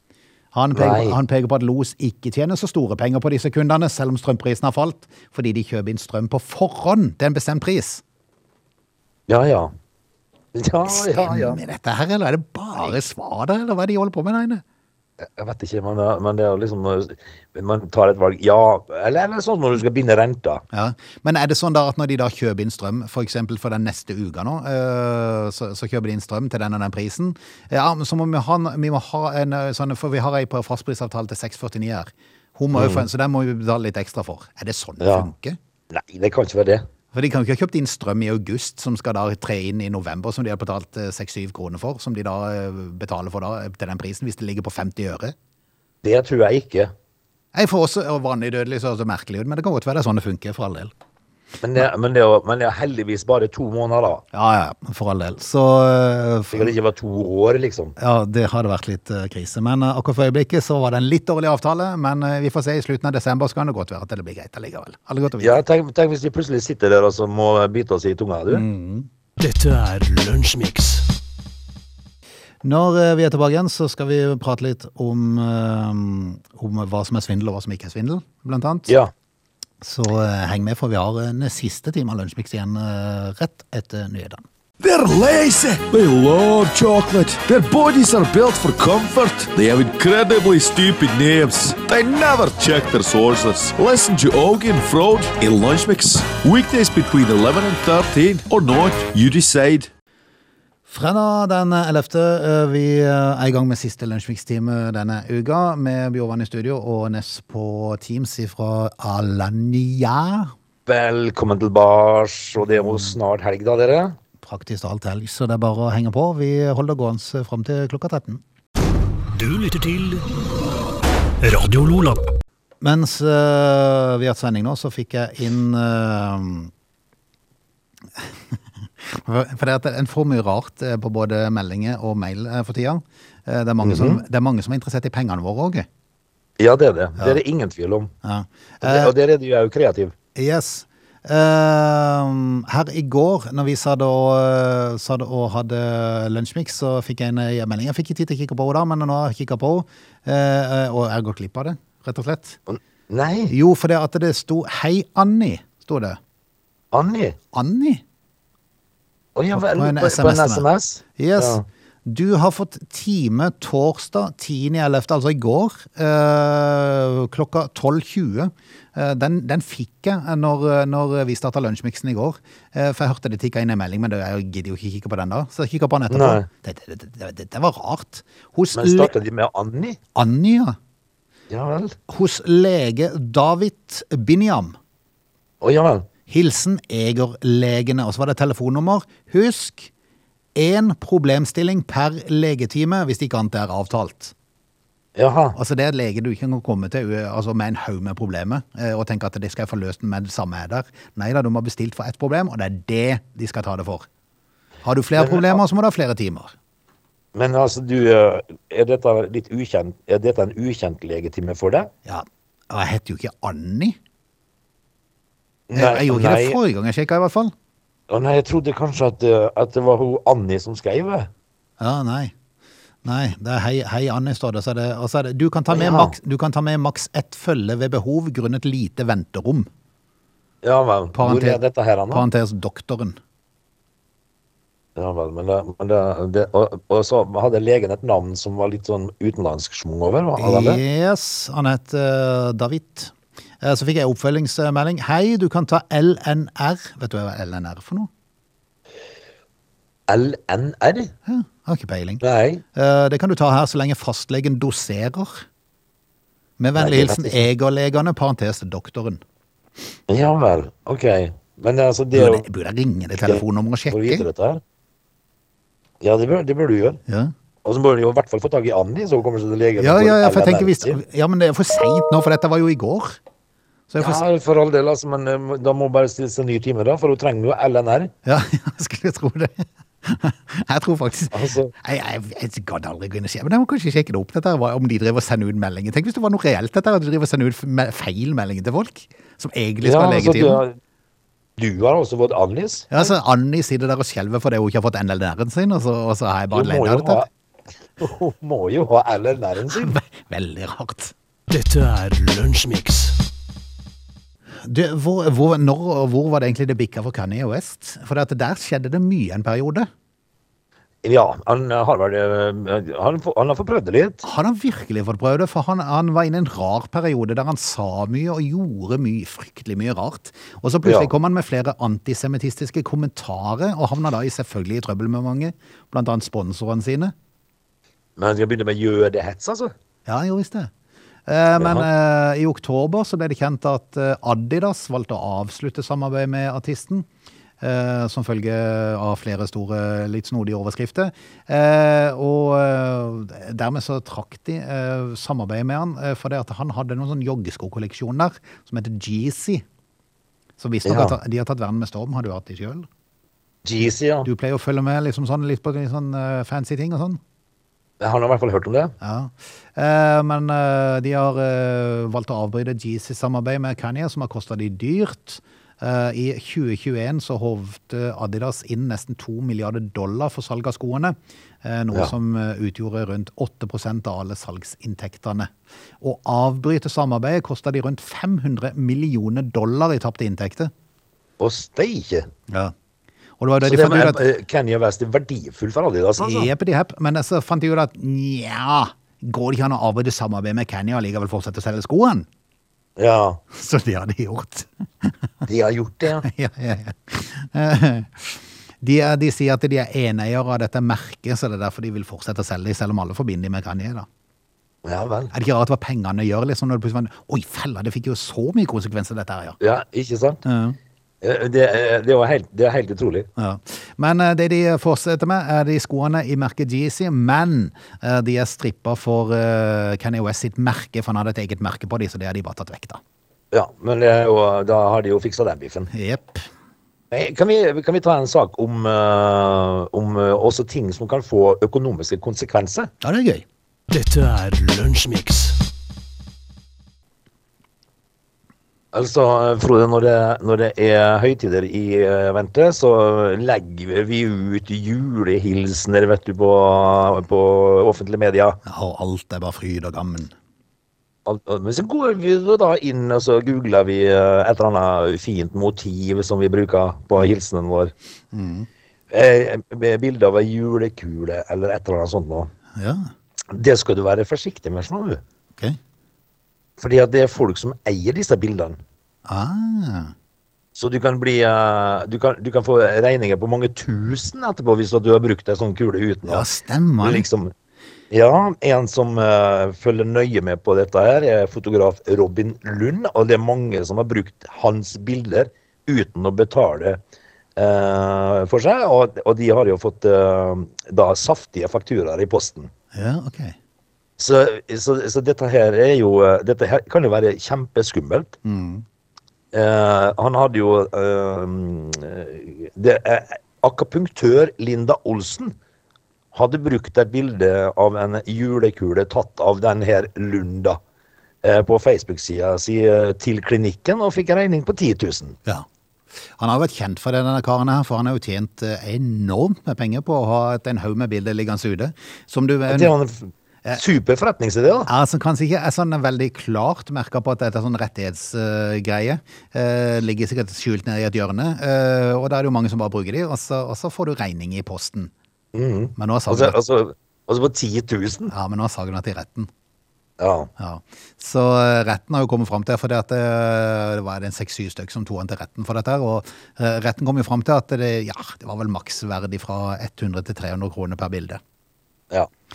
Han peker, Nei. han peker på at Los ikke tjener så store penger på disse kundene, selv om strømprisen har falt, fordi de kjøper inn strøm på forhånd til en bestemt pris. Ja, ja. Ja, ja, ja. Stemmer dette her, eller er det bare svader, eller hva er det de holder på med der inne? Jeg vet ikke, men, eh, men det er jo liksom eh, Man tar et valg. Ja, eller, eller sånn når du skal binde renta. Ja. Men er det sånn da at når de da kjøper inn strøm, for eksempel for den neste uka nå, eh, så, så kjøper de inn strøm til den og den prisen, Eh, ja, men så må vi ha, en- vi må ha en eh, sånn, for vi har ei på fastprisavtale til 6,49 her, Hun må jo få en, Mm. så den må vi betale litt ekstra for. Er det sånn det Ja. funker? Nei, det kan ikke være det. For de kan jo ikke ha kjøpt inn strøm i august, som skal da tre inn i november, som de har betalt eh, 6-7 kroner for, som de da eh, betaler for da, eh, til den prisen, hvis det ligger på 50 øre. Det tror jeg ikke. Jeg får også og vanlig dødelig så høres det merkelig ut, men det kan godt være det er sånn det funker, for all del. Men det, men det, er, jo- men det er heldigvis bare to måneder, da. Ja, ja, for all del. Så eh, Det kan for, ikke være to år, liksom. ja, det hadde vært litt eh, krise. Men eh, akkurat for øyeblikket så var det en litt dårlig avtale, men eh, vi får se. I slutten av desember så kan det godt være at det blir greit allikevel. Alle godt å vite. Ja, tenk, tenk hvis vi plutselig sitter der og så må bite oss i tunga, du. Mm. Dette er Lunsjmix. Når eh, vi er tilbake igjen, så skal vi prate litt om, eh, om hva som er svindel, og hva som ikke er svindel, blant annet. Ja. Så eh, heng med, for vi har en siste time av Lunsjmix igjen eh, rett etter nyhetene. They're lazy. They love chocolate. Their bodies are built for comfort. They have incredibly stupid names. They never check their sources. Listen to Augie and Frode in Lunch Mix. Weekdays between 11 and 13 or not, you decide. Fredag den 11. eh, Vi eh, er i gang med siste lunsjmikstime denne uka, med Bjørvann i studio og Ness på Teams fra Alanya. Velkommen til bars, og det er jo snart helg, da, dere. Praktisk alt helg, så det er bare å henge på. Vi holder gående fram til klokka 13. Du lytter til Radio Lola. Mens eh, vi har hatt sending nå, så fikk jeg inn eh, For for det at en får mye rart eh, på både meldinger og mail eh, for tida. Eh, Det er, mange Mhm. som, det er mange som er interessert i pengene våre eh. òg. Ja, det er det. Det er det ingen tvil om. Ja. Og det- Og der er du jo kreativ. Yes. Ehm, her i går, når vi satt og, eh, satt og hadde lunsjmix, så fikk jeg en eh, melding. Jeg fikk ikke tid til å kikke på henne, da, men nå har jeg kikka på henne. eh, eh, og jeg har gått glipp av det, rett og slett. Og- Nei, Jo, for det at det sto 'Hei, Anni', sto det. Anni. Anni? Å ja vel. På en På, på en SMS, SMS? Yes. Ja. Du har fått time torsdag 10.11., altså i går, eh, klokka 12.20. Eh, den, den fikk jeg eh, når, når vi starta lunsjmiksen i går. Eh, for jeg hørte det tikka inn en melding, men det, jeg gidder jo ikke kikke på den da. Så jeg kikka på den etterpå. Nei. Det, det, det, det, det var rart. Hos, Men le starta de med Anni? Anja, Ja vel. hos lege David Binyam. Å ja vel. Hilsen Egerlegene. Og så var det telefonnummer. Husk én problemstilling per legetime, hvis ikke annet er avtalt. Jaha. Altså Det er en lege du ikke kan komme til eh, altså med en haug med problemer eh, og tenke at det skal jeg få løst med det samme jeg er der. Nei da, de har bestilt for ett problem, og det er det de skal ta det for. Har du flere Men- problemer, så må du ha flere timer. Men altså, du eh, Er dette litt ukjent Er dette en ukjent legetime for deg? Ja, og Jeg heter jo ikke Anni. Jeg, jeg gjorde ikke det forrige gang jeg sjekka, i hvert fall. Å nei, jeg trodde kanskje at, eh, at det var hun Anni som skrev det. Ja, nei. Nei, det er hei, hei Anne står det, så er det, og så er det du, kan ta med Ja. maks, du kan ta med maks ett følge ved behov grunnet lite venterom. Ja vel. Hvor Parentes- er dette her, Anna? Parentes doktoren. Ja vel, men det, men det, det og, og så hadde legen et navn som var litt sånn utenlandsk schwung over? hva Hadde han det? Yes, han het eh, David. Eh, Så fikk jeg oppfølgingsmelding. Hei, du kan ta LNR. Vet du hva LNR er for noe? LNR? Ja, jeg har ikke peiling. Nei. Eh, Det kan du ta her så lenge fastlegen doserer. Med Nei, vennlig det vet hilsen jeg Egerlegene, parentes doktoren. Ja vel, OK. Men altså, det er jo Burde burde jeg ringe det telefonnummeret og Får du vite sjekke? dette her? Ja, det bør, det bør du gjøre. Ja. Og så bør du jo i hvert fall få tak i Anni, så hun kommer seg til legen. Ja, og får ja, ja, for jeg tenker hvis, LMRT. ja, men det er for seint nå, for dette var jo i går. Så jeg får, Ja, for all del, altså, men eh, da må hun bare stille seg en ny time, da, for hun trenger jo LNR. ja, jeg skulle tro det. Jeg tror faktisk Altså- Jeg, jeg, jeg gadd aldri gå inn og se, men jeg må kanskje sjekke det opp, dette, her, hva- om de driver og sender ut meldinger. Tenk hvis det var noe reelt, dette, her, at de driver og sender ut me- feil meldinger til folk, som egentlig skal ha altså, du, legetiden. har- du har også fått Annis. Ja, så Anni sitter der og skjelver fordi hun ikke har fått NLD-en sin, og så, og så har jeg bare Hun må ledd jo av dette. ha- Hun må jo ha LNR-en sin. Ve- Veldig rart. Dette er Lunsjmix. Du, hvor, hvor, når og hvor var det egentlig det bikka for Kanye West? For at der skjedde det mye en periode. Ja, han har vel eh, Han, får- han har fått prøvd det litt. Han har virkelig fått prøvd det, for han, han var inne i en rar periode der han sa mye og gjorde mye, fryktelig mye rart. Og så plutselig Ja. kom han med flere antisemittistiske kommentarer, og havna da i selvfølgelig i trøbbel med mange, blant annet sponsorene sine. Men han skal begynne med jødehets, altså. Ja, jo visst det. Eh, men eh, i oktober så ble det kjent at eh, Adidas valgte å avslutte samarbeidet med artisten. eh, som følge av flere store, litt snodige overskrifter. Eh, og eh, dermed så trakk de eh, samarbeidet med han, eh, fordi at han hadde noen sånn joggeskokolleksjon der, som heter Jeezy. Så visstnok Ja. at de har tatt verden med storm, har du hatt de sjøl? Jeezy, ja. Du pleier å følge med liksom sånn, litt på litt sånn eh, fancy ting og sånn? Han har i hvert fall hørt om det. Ja. Eh, men eh, de har eh, valgt å avbryte Yeezy-samarbeid med Kanye, som har kosta de dyrt. Eh, I 2021 så hovte Adidas inn nesten 2 milliarder dollar for salg av skoene. eh, noe Ja. som eh, utgjorde rundt 8 av alle salgsinntektene. Å avbryte samarbeidet kosta de rundt 500 millioner dollar i tapte inntekter. Og steike! Og det var Så da de det fant ut med at eh, Kanye West er verdifull for Adidas, altså. Jeppidi-hepp. Men så fant jeg ut at nja, går det ikke an å avbryte samarbeidet med Kanye og likevel fortsette å selge skoene? Ja. Så det har de gjort. De har gjort det, ja. ja, ja, ja. Eh, De, er, de sier at de er eneiere av dette merket, så det er derfor de vil fortsette å selge, selv om alle forbinder de med Kanye. da. Ja vel. Er det ikke rart hva pengene gjør? liksom, når det plutselig var, Oi, fella, det fikk jo så mye konsekvenser, dette her, ja. Ja, ikke sant? Ja. Eh, Det, eh, det, er jo helt, det er helt utrolig. Ja. Men eh, det de fortsetter med, er de skoene i merket Yeezy, men eh, de er strippa for eh, Kanye West sitt merke, for han hadde et eget merke på de, så det har de bare tatt vekk, da. Ja, men det er jo- da har de jo fiksa den biffen. Jepp. Eh, Kan vi, kan vi ta en sak om, eh, om eh, også ting som kan få økonomiske konsekvenser? Ja, det er gøy. Dette er Lunsjmix. Altså, Frode, når det, når det er høytider i eh, vente, så legger vi ut julehilsener vet du, på, på offentlige medier. Ja, og alt er bare fryd og gammen. Alt- og- Men så går vi jo da inn og så googler vi eh, et eller annet fint motiv som vi bruker på hilsenen vår. Eh, med Bilde av ei julekule eller et eller annet sånt noe. Ja, Det skal du være forsiktig med, sånn, du. ok. fordi at det er folk som eier disse bildene. Ah, Så du kan, bli, eh, du, kan, du kan få regninger på mange tusen etterpå hvis at du har brukt ei sånn kule uten ja, stemmer. det. liksom, Ja, en som eh, følger nøye med på dette her, er fotograf Robin Lund. Og det er mange som har brukt hans bilder uten å betale eh, for seg. Og, og de har jo fått eh, da saftige fakturaer i posten. Ja, ok. Så, så, så dette her er jo eh, Dette her kan jo være kjempeskummelt. Mm. Eh, han hadde jo eh, det, eh, Akapunktør Linda Olsen hadde brukt et bilde av en julekule tatt av den her Lunda eh, på Facebook-sida si eh, til klinikken, og fikk en regning på 10 000. Ja. Han har jo vært kjent for det, denne karen her, for han har jo tjent eh, enormt med penger på å ha et, en haug med bilder liggende ute. Som du Det er jo en Eh. f- super forretningsidé, da. Altså, kanskje ikke er sånn veldig klart merka på at dette er sånn rettighetsgreie. Eh, ligger sikkert skjult nede i et hjørne, eh, og da er det jo mange som bare bruker de, og så, og så får du regning i posten. Men nå har Altså, saken vært- altså, altså på 10 000. ja, men nå har saken vært i retten. Ja. Ja. Så eh, retten har jo kommet fram til fordi at eh, det var en seks-syv stykk som tok han til retten for dette. her, Og eh, retten kom jo fram til at det, ja, det var vel maksverdig fra 100 til 300 kroner per bilde. ja.